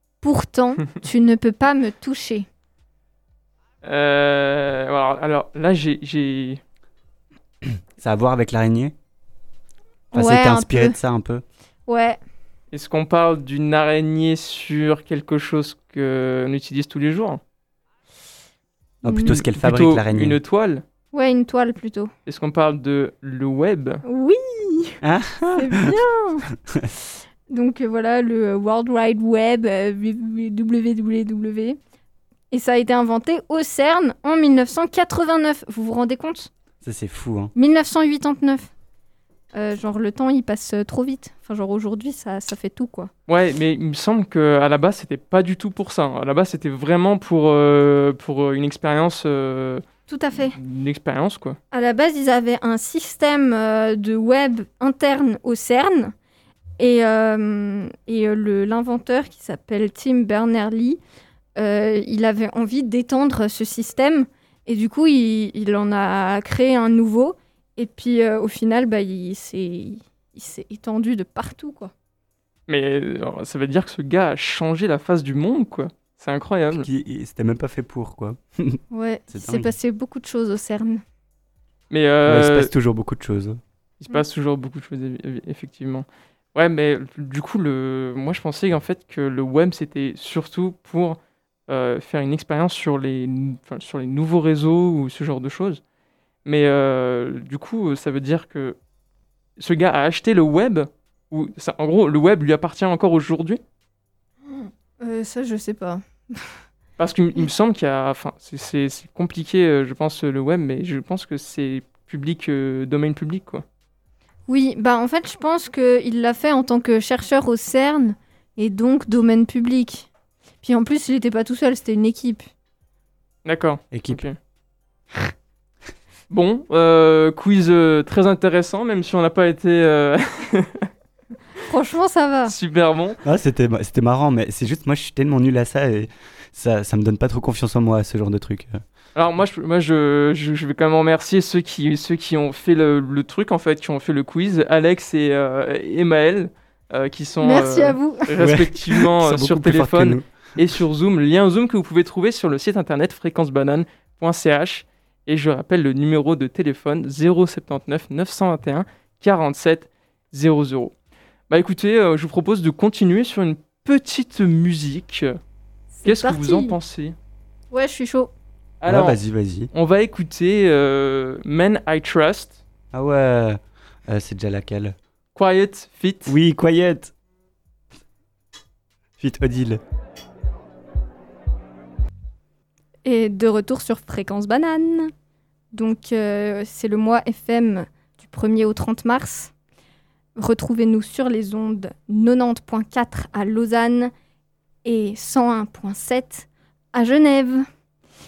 pourtant tu ne peux pas me toucher. Euh, alors, alors là j'ai, Ça a à voir avec l'araignée? Enfin, Ouais, c'était inspiré peu. de ça un peu. Ouais, Est-ce qu'on parle d'une araignée sur quelque chose qu'on utilise tous les jours? Non, plutôt ce qu'elle fabrique, l'araignée. une toile? Ouais, une toile plutôt. Est-ce qu'on parle de le web? Oui, Ah. c'est bien. Donc euh, voilà, le World Wide Web, euh, www. Et ça a été inventé au CERN en 1989. Vous vous rendez compte? Ça, c'est fou. Hein. 1989. Euh, genre le temps il passe euh, trop vite. Enfin genre aujourd'hui ça, ça fait tout quoi. Ouais, mais il me semble qu'à la base, c'était pas du tout pour ça. À la base, c'était vraiment pour, euh, pour euh, une expérience. euh, Tout à fait. une expérience, quoi. À la base, ils avaient un système euh, de web interne au CERN. Et, euh, et euh, le- l'inventeur qui s'appelle Tim Berners-Lee, euh, il avait envie d'étendre ce système. Et du coup, il, il en a créé un nouveau. Et puis, au final, bah, il s'est il s'est étendu de partout, quoi. Mais ça veut dire que ce gars a changé la face du monde, quoi. C'est incroyable. C'était même pas fait pour, quoi. Ouais, C'est il s'est passé beaucoup de choses au CERN. Mais Ouais, euh, il se passe toujours beaucoup de choses. il se passe toujours beaucoup de choses, eff- eff- effectivement. Ouais, mais du coup, le... moi, je pensais en fait que le web, c'était surtout pour euh, faire une expérience sur les, enfin, sur les nouveaux réseaux ou ce genre de choses. Mais euh, du coup, ça veut dire que ce gars a acheté le web, ou ça, en gros, le web lui appartient encore aujourd'hui? Euh, ça, je sais pas. Parce qu'il me semble qu'il y a. Enfin, c'est- compliqué, euh, je pense, le web, mais je pense que c'est public, euh, domaine public, quoi. Oui, bah en fait, je pense qu'il l'a fait en tant que chercheur au CERN et donc domaine public. Puis en plus, il n'était pas tout seul, c'était une équipe. D'accord. Équipe. Bon, euh, quiz euh, très intéressant, même si on n'a pas été euh, Franchement, ça va. super bon. Ah, c'était c'était marrant, mais c'est juste, moi, je suis tellement nul à ça et ça, ça me donne pas trop confiance en moi, ce genre de truc. Alors moi, je, moi je, je, je vais quand même remercier ceux qui, ceux qui ont fait le, le truc, en fait, qui ont fait le quiz, Alex et, euh, et Maël, euh, qui sont Merci euh, à vous. respectivement Ils euh, sur téléphone et sur Zoom. Lien Zoom que vous pouvez trouver sur le site internet fréquencebanane.ch. Et je rappelle le numéro de téléphone 079 921 47 00. Bah écoutez, euh, je vous propose de continuer sur une petite musique. Qu'est-ce que vous en pensez? Ouais, je suis chaud. Alors, Ouais, vas-y, vas-y. on va écouter euh, Men I Trust, Ah ouais, euh, c'est déjà laquelle? Quiet Fit. Oui, Quiet Fit Odile. Et de retour sur Fréquence Banane. Donc, euh, c'est le mois FM du 1er au 30 mars. Retrouvez-nous sur les ondes 90.4 à Lausanne et 101.7 à Genève.